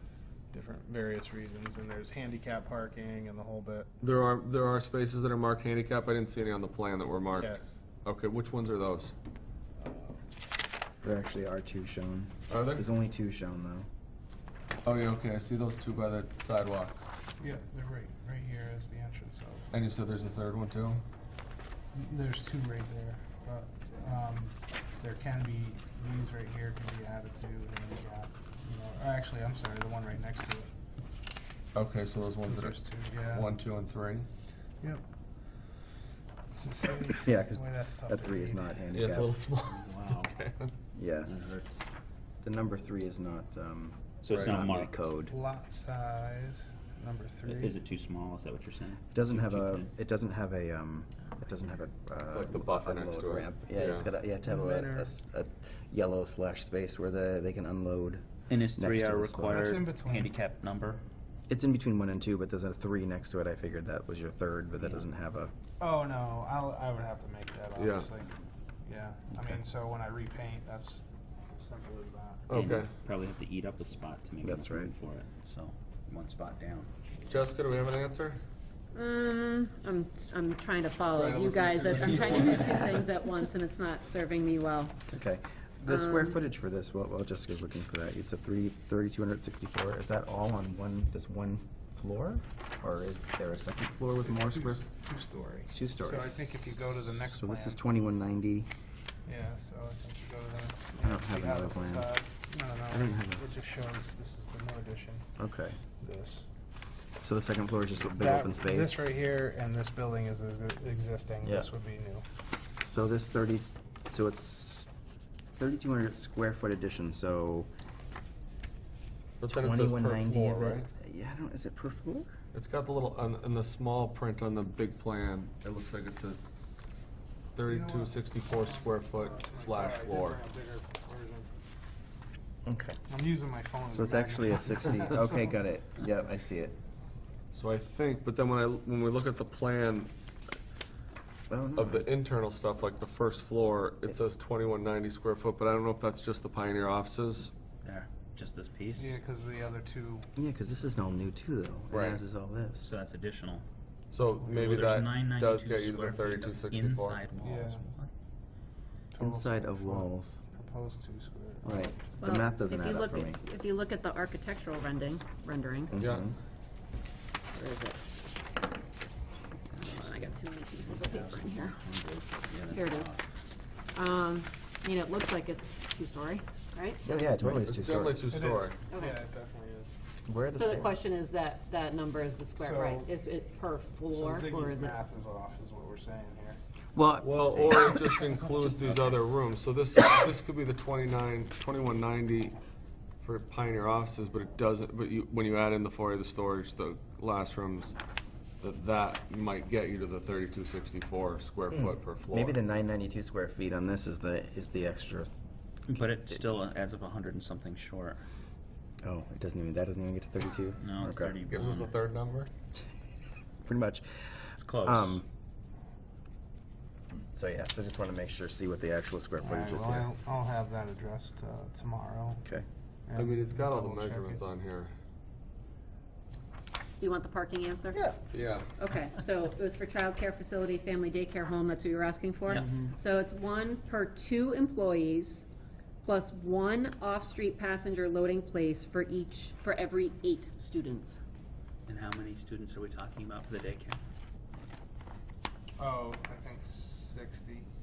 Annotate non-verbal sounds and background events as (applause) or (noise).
different, various reasons, and there's handicap parking and the whole bit. There are, there are spaces that are marked handicap, I didn't see any on the plan that were marked. Yes. Okay, which ones are those? There actually are two shown. Are there? There's only two shown though. Oh, yeah, okay, I see those two by the sidewalk. Yeah, they're right, right here is the entrance of. And you said there's a third one too? There's two right there, but, um, there can be, these right here can be added to, and you got, you know, or actually, I'm sorry, the one right next to it. Okay, so those ones that are. There's two, yeah. One, two, and three? Yep. Yeah, because that three is not Yeah, handicapped. it's a little small. (laughs) It's Wow. okay. Yeah, That hurts. the number three is not, um, So it's it's not not marked. the code. Lot size, number three. Is it too small? Is that what you're saying? It doesn't have a, Two- two- it doesn't have a, um, it doesn't have a, uh. Like the buffer next unload to it. ramp. Yeah, it's Yeah. got a, you have to have a, Better. a s- a yellow slash space where the, they can unload. And is next three to our the slope. That's in required between. handicap number? It's in between one and two, but there's a three next to it. I figured that was your third, but that doesn't have a, Oh, no, I'll, I would have to make that, Yeah. obviously. Yeah, I mean, so when I repaint, that's as simple as that. And Okay. Probably have to eat up a spot to make That's enough room right. for it, so, one spot down. Jessica, do we have an answer? Um, I'm, I'm trying to follow Trying to you listen to guys. two I'm things trying to do at (laughs) two things at once and it's not serving me well. okay. The square Um, footage for this, well, well, Jessica's looking for that. It's a three, thirty-two hundred sixty-four. Is that all on one, this one floor? Or is there a second floor with more square? Two-story. Two stories. So I think if you go to the next So plan. this is twenty-one ninety. Yeah, so I think you go to the. I don't have see how another the plan. facade- No, I no, don't no, have a- it just shows, this is the new addition, Okay. this. So the second floor is just a big That- open space. This right here and this building is e- existing, Yeah. this would be new. So this thirty, so it's thirty-two hundred square foot addition, so But then it says twenty-one per ninety. floor, right? Yeah, I don't, is it per floor? It's got the little, on, in the small print on the big plan, it looks like it says thirty-two sixty-four square foot slash floor. Okay. I'm using my phone. as So it's a actually (laughs) a sixty, (laughs) magnifying okay, glass. got it. Yep, I see it. So I think, but then when I, when we look at the plan Oh, no. of the internal stuff, like the first floor, it says twenty-one ninety square foot, but I don't know if that's just the Pioneer offices. There, just this piece? Yeah, because the other two, Yeah, because this is all new too, though, Right. and as is all this. So that's additional. So maybe So there's that 992 does get you to the square feet thirty-two of sixty-four. Inside walls. Yeah. What? total Inside of square foot. walls, proposed two square. right. The Well, map doesn't if you add up look for at- me. If you look at the architectural rendering, rendering, Yeah, Mhm. where is it? Hold on, I got too many pieces of paper in here. Yeah, that's Here it a is. lot. Um, I mean, it looks like it's two-story, right? Oh, yeah, totally, it's it's two definitely stories. two-story. Yeah, it definitely is. Where are the So the stairs? question is that, that number is the square, So- right? Is it per floor So or Ziggy's is it? math is off, is what we're saying here. Well, Well, or it just includes these other rooms, so this, this could be the twenty-nine, twenty-one ninety for Pioneer offices, but it doesn't, but you, when you add in the four of the storage, the last rooms, that, that might get you to the thirty-two sixty-four square foot per floor. Hmm. maybe the nine ninety-two square feet on this is the, is the extra, But it still adds up a hundred and something short. oh, it doesn't even, that doesn't even get to thirty-two? No, it's Okay. Gives us a thirty-one. Hmm. third number? Pretty much. It's close. Um, so yeah, so just want to make sure, see what the actual square All right, footage is well, here. I'll, I'll have that addressed uh, tomorrow. Okay. I mean, it's got all the double check it. measurements on here. Do you want the parking answer? Yeah. Okay, so it was for childcare facility, family daycare home, that's what you were asking for? Yeah. Mhm. So it's one per two employees, plus one off-street passenger loading place for each, for every eight students. And how many students are we talking about for the daycare? Oh, I think 60,